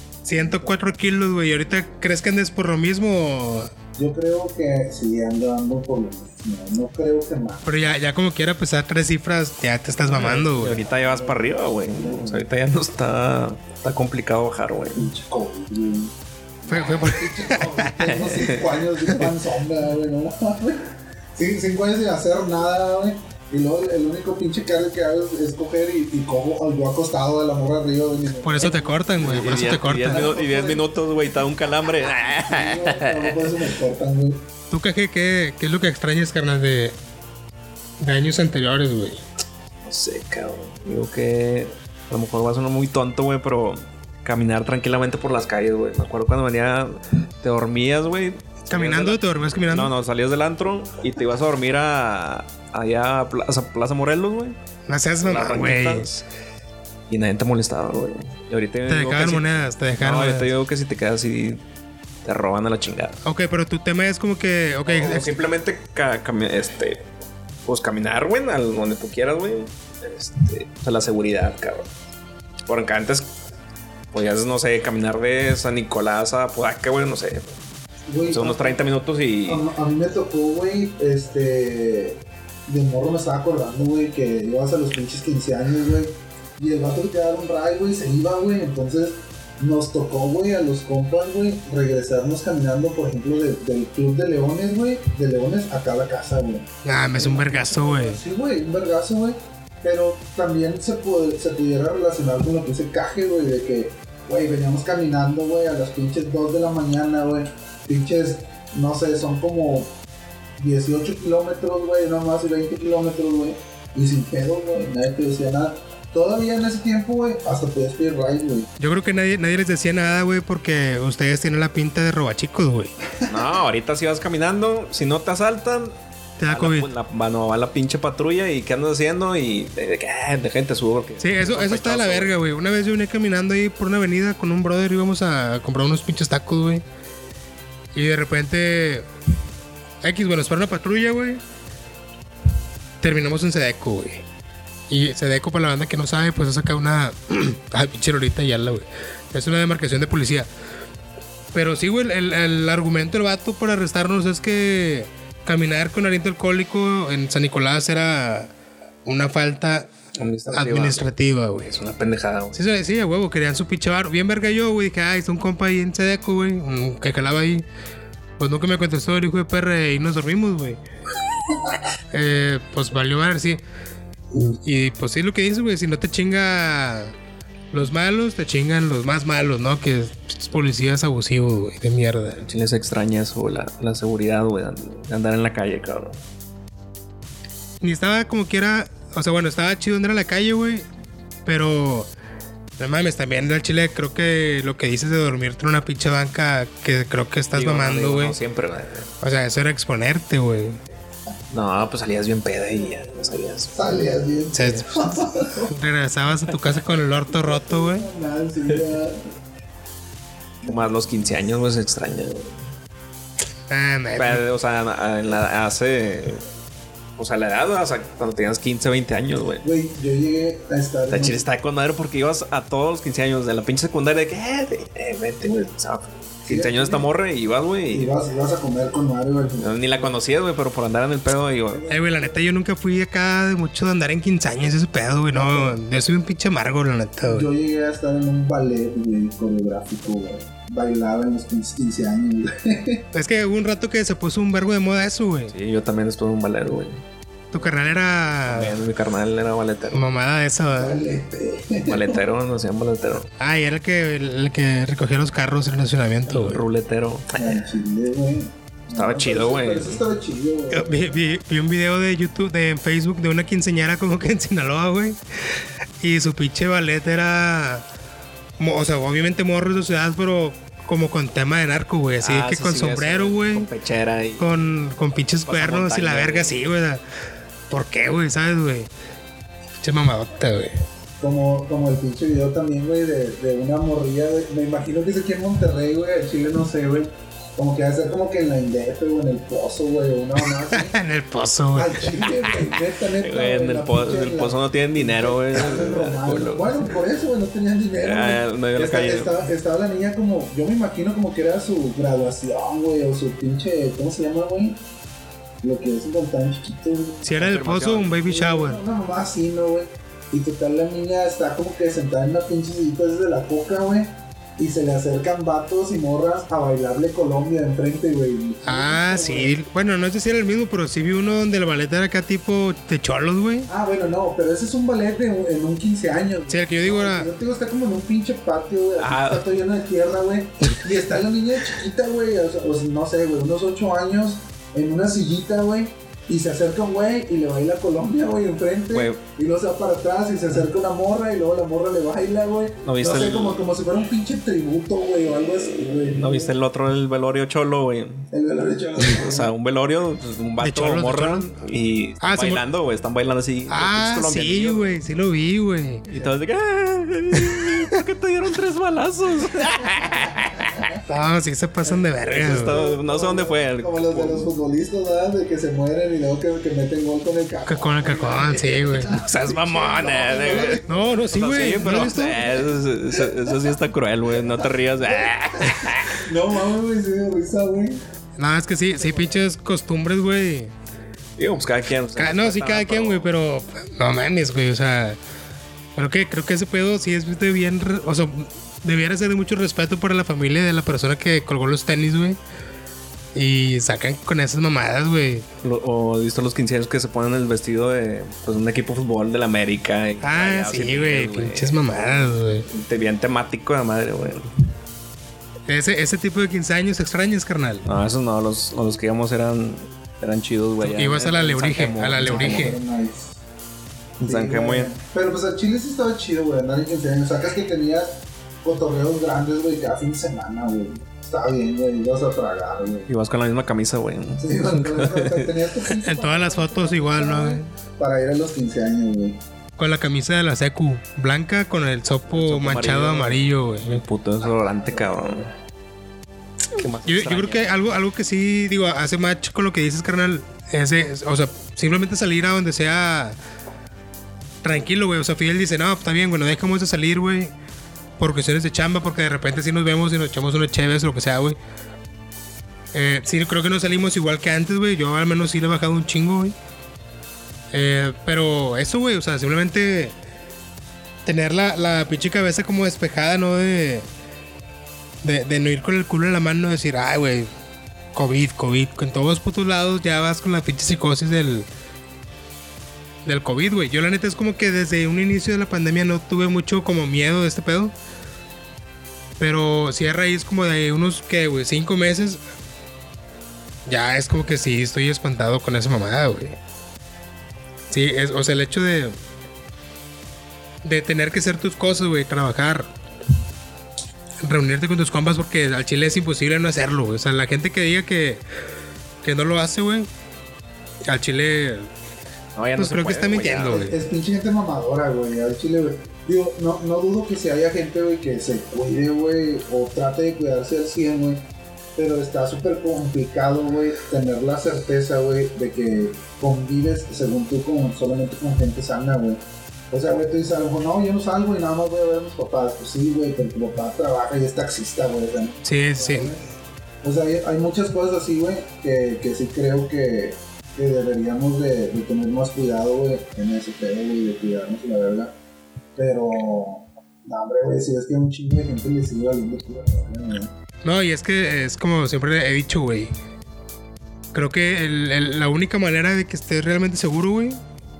104 kilos, güey. ¿Y ahorita crees que andes por lo mismo? o- Yo creo que sí, ando, ando por lo mismo. No creo que más. Pero ya, ya como quiera pesar tres cifras, ya te estás mamando, Y güey. ahorita ya vas para arriba, güey. O sea, ahorita ya no está, está complicado bajar, güey. Pinche COVID, güey. Fue- fue por- Pinche COVID. Tengo 5 años de panzón, ¿verdad, güey. No mames. Sí, 5 años sin hacer nada, güey. Y luego el- el único pinche cargo que hago es, es coger y, y como yo acostado de la morra arriba, güey. Por eso te cortan, güey. Por eso te cortan. minu- y diez minutos, güey, está un calambre. Sí, güey, no, por eso me cortan, güey. ¿Tú Caje, qué, qué es lo que extrañas, carnal, de, de años anteriores, güey? No sé, cabrón. Digo que a lo mejor va a sonar muy tonto, güey, pero caminar tranquilamente por las calles, güey. Me acuerdo cuando venía, te dormías, güey. ¿Caminando? ¿Te dormías caminando? No, no, salías del antro y te ibas a dormir a allá a Plaza, Plaza Morelos, güey. No seas Las mamá, güey. banquetas. Y nadie te molestaba, güey. Y ahorita Te dejaban monedas, te dejaban No, yo monedas. te digo que si te quedas así, te roban a la chingada. Ok, pero tu tema es como que. Ok, O ex- simplemente ca- cami- este, pues caminar, güey, al donde tú quieras, güey. Este, o sea, la seguridad, cabrón. Porque antes podías, no sé, caminar de San Nicolás a Podaca, güey, no sé. Güey, Son unos 30 minutos y. A, a mí me tocó, güey, este. De morro me estaba acordando, güey, que ibas a los pinches 15 años, güey. Y el vato que te daba un ride, güey, se iba, güey. Entonces nos tocó, güey, a los compas, güey, regresarnos caminando, por ejemplo, de- del club de leones, güey, de leones acá a la casa, güey. Ah, me es un vergazo, güey. Sí, güey, un vergazo, güey. Pero también se, puede- se pudiera relacionar con lo que dice Caje, güey, de que, güey, veníamos caminando, güey, a las pinches 2 de la mañana, güey. Pinches, no sé, son como 18 kilómetros, güey, no más, y 20 kilómetros, güey. Y sin pedo, güey, nadie te decía nada. Todavía en ese tiempo, güey, hasta podías pedir ride, güey. Yo creo que nadie, nadie les decía nada, güey, porque ustedes tienen la pinta de robachicos, güey. No, ahorita si vas caminando, si no te asaltan, Te da va la, COVID. la- va- no, va la pinche patrulla y qué andas haciendo y de, de, de- de gente subo. Que, Sí, eso, eso está de la sospechoso, verga, güey. Una vez yo venía caminando ahí por una avenida con un brother íbamos a comprar unos pinches tacos, güey. Y de repente. X, bueno, para una patrulla, güey. Terminamos en Sedeco, güey. Y Sedeco, para la banda que no sabe, pues ha sacado una. Ay, pinche Lolita Ayala, güey. Es una demarcación de policía. Pero sí, güey, el, el argumento del vato para arrestarnos es que caminar con aliento alcohólico en San Nicolás era una falta Administrativa. administrativa, güey. Es una pendejada, güey. Sí, se le decía, huevo, querían su pinche bar. Bien verga yo, güey. Dije, ay, está un compa ahí en Sedeco, güey. mm, Que calaba ahí. Pues nunca me contestó el hijo de perra y nos dormimos, güey. Eh, pues valió ver, sí. Y pues sí, lo que dices, güey. Si no te chinga los malos, te chingan los más malos, ¿no? Que es policías abusivos, güey. De mierda. Si les extraña eso, la, la seguridad, güey, de andar en la calle, cabrón. Ni estaba como que era. O sea, bueno, estaba chido andar a la calle, güey. Pero. No mames, también del chile, creo que lo que dices de dormirte en una pinche banca, que creo que estás Digo, no, mamando, digo, güey. No, siempre, güey. O sea, eso era exponerte, güey. No, pues salías bien peda y ya no salías. Salías bien. O sea, regresabas a tu casa con el orto roto, güey. Nada, sí, ya. Más los 15 años, güey, se extraña, güey. Ah, me- Pero, o sea, na- en la, hace. O sea, la edad, o sea, cuando tenías 15, 20 años, güey. Güey, yo llegué a estar. La chile está con madre porque ibas a todos los 15 años de la pinche secundaria de que, eh, de- eh, vete, güey. o sea, 15 años de esta morra y ibas, güey. y- Ibas, ibas a comer con Mario al final. no, Ni la conocías, güey, pero por andar en el pedo, digo, Eh, güey, la neta, yo nunca fui acá de mucho de andar en 15 años, ese pedo, güey. No, yo soy un pinche amargo, la neta, güey. Yo llegué a estar en un ballet, güey, coreográfico, güey. Bailaba en los pinches 15 años, güey. Es que hubo un rato que se puso un vergo de moda eso, güey. Sí, yo también estuve en un balero, güey. Tu carnal era También Mi carnal era baletero. mamada de esa, ¿verdad? Ballet. Baletero, nos decían baletero. Ah, y era el que, el que recogía los carros en el estacionamiento, güey. Ruletero. Al chile, güey. Estaba No, chido, pero eso- güey. pero Eso estaba chido, güey. Yo Eh, Vi, vi- vi un video de YouTube, de en Facebook, de una quinceñera como que en Sinaloa, güey. Y su pinche ballet era. mo- O sea, obviamente morros de ciudad, pero como con tema de narco, güey. Así Ah, que sí, con sí, sombrero, eso, güey. Con pechera y. Con, con pinches Pasamontaña, cuernos y la verga, güey. sí, güey. o sea, ¿Por qué, güey? ¿Sabes, güey? Pinche mamadota, güey. Como, como el pinche video también, güey, de, de una morrilla. güey. Me imagino que es aquí en Monterrey, güey. Al chile no sé, güey. Como que va a ser como que en la indepe o en el pozo, güey, o una mamá así. en el pozo, güey. Al chile, güey, neta, neta, Güey, en güey, el, la po- pinche- en el la- pozo no tienen dinero, güey. Romano. Culo. Bueno, por eso, güey, no tenían dinero. Ah, güey. no había este, la Esta- calle. Estaba, estaba la niña como, yo me imagino como que era su graduación, güey, o su pinche, ¿cómo se llama, güey? Lo que es un tan chiquito. güey. Si era el pozo, un baby shower. Una mamá así, ¿no, güey? Y total, la niña está como que sentada en una pinche sillita esa de la coca, güey. Y se le acercan vatos y morras a bailarle Colombia de enfrente, güey. Ah, sí. Bueno, no sé si era el mismo, pero sí vi uno donde la baleta era acá tipo de cholos, güey. Ah, bueno, no, pero ese es un ballet de un- en un 15 años. Sí, el que yo digo era- Yo digo, está como en un pinche patio, güey. así Ah. Está todo lleno de tierra, güey. Y está la niña chiquita, güey. O sea, o sea, no sé, güey, unos 8 años. En una sillita, güey. Y se acerca un güey y le baila a Colombia, güey, enfrente. Güey. Y luego se va para atrás y se acerca una morra y luego la morra le baila, güey. ¿No No, viste sé, el- como, como si fuera un pinche tributo, güey, o algo así, güey. ¿No viste el otro, el velorio cholo, güey? El valor de Cholo. O sea, un velorio, pues, un vato cholos, de morra cholos. y están Ah, se mu- bailando, güey. Están bailando así. los Ah, pinches sí, colombianillos. güey. Sí lo vi, güey. Y todos de que. "Ay, ¿Por qué te dieron tres balazos? No, sí se pasan de Eso verga, güey. está- no sé dónde fue. el- Como los de los futbolistas, ¿verdad? De que se mueren y luego que, que meten gol con el Que cajón. Con el cacón, sí, güey. O sea, es mamón, eh, güey. No, no, sí, O sea, güey. ¿No pero lo viste? eh, eso, eso- eso sí está cruel, güey. No te rías. eh. No mames, güey, sí me risa, güey. No, es que sí, sí, pinches costumbres, güey. Digo, pues cada quien. o sea, Ca- No, sí, respetaba, cada quien, pero- güey, pero no mames, güey, o sea, creo que, creo que ese pedo sí es de bien, re- o sea, debiera ser de mucho respeto para la familia de la persona que colgó los tenis, güey. Y sacan con esas mamadas, güey. Lo- o he visto los quinceaños que se ponen el vestido de pues, un equipo de fútbol de la América. y- Ah, rayados sí, y güey, negros, pinches mamadas, güey. Te bien temático de madre, güey. Ese, ese tipo de 15 años extraños, carnal. No, esos no, los, los que íbamos eran, eran chidos, güey. allá Ibas en- a la en Lebrige, San Telmo, a la en San Lebrige. Telmo. Pero nice. En San Sí, Telmo, güey. güey. Pero pues al chile sí estaba chido, güey. Andar en 15 años. Sacas que tenías cotorreos grandes, güey, cada fin de semana, güey. Estaba bien, güey. Ibas a tragar, güey. Ibas con la misma camisa, güey. Sí, güey, tenías tu pinche En todas las fotos igual, ¿no, güey? Para ir a los 15 años, güey. Con la camisa de la secu, blanca con el sopo, sopo manchado amarillo, güey. Mi puto desodorante, cabrón. ¿Qué más Yo, yo extraña? creo que algo, algo que sí, digo, hace match con lo que dices, carnal. Ese, o sea, simplemente salir a donde sea tranquilo, güey. O sea, Fidel dice, no, está bien, güey, no dejamos de salir, güey. Por cuestiones de chamba, porque de repente sí nos vemos y nos echamos unos chéves o lo que sea, güey. Eh, sí, creo que no salimos igual que antes, güey. Yo al menos sí le he bajado un chingo, güey. Eh, pero eso, güey, o sea, simplemente tener la, la pinche cabeza como despejada, ¿no? De, de, de no ir con el culo en la mano, decir, ay, güey, COVID, COVID. En todos putos lados ya vas con la pinche psicosis del, del COVID, güey. Yo la neta es como que desde un inicio de la pandemia no tuve mucho como miedo de este pedo. Pero sí a raíz como de unos, que, güey? Cinco meses. Ya es como que sí, estoy espantado con esa mamada, güey. Sí, es, o sea, el hecho de... De tener que hacer tus cosas, güey, trabajar, reunirte con tus compas porque al chile es imposible no hacerlo. güey. O sea, la gente que diga que, que no lo hace, güey, al chile, No, ya no pues se creo que puede, está güey, mintiendo, ya. güey. Es pinche gente mamadora, güey. Al chile, güey. Digo, no, no dudo que si haya gente, güey, que se cuide, güey, o trate de cuidarse al 100, güey. Pero está súper complicado, güey, tener la certeza, güey, de que convives, según tú, con, solamente con gente sana, güey. O sea, güey, tú dices algo, no, yo no salgo y nada más voy a ver a mis papás. Pues sí, güey, pero tu papá trabaja y es taxista, güey. o sea, sí, sí. o sea, hay, hay muchas cosas así, güey, que, que sí creo que, que deberíamos de, de tener más cuidado, güey, en ese pedo, güey, de cuidarnos y la verga. Pero, no, hombre, güey, si es que a un chingo de gente le sigue valiendo culo, güey. No, y es que es como siempre he dicho, güey. Creo que el- el- la única manera de que estés realmente seguro, güey,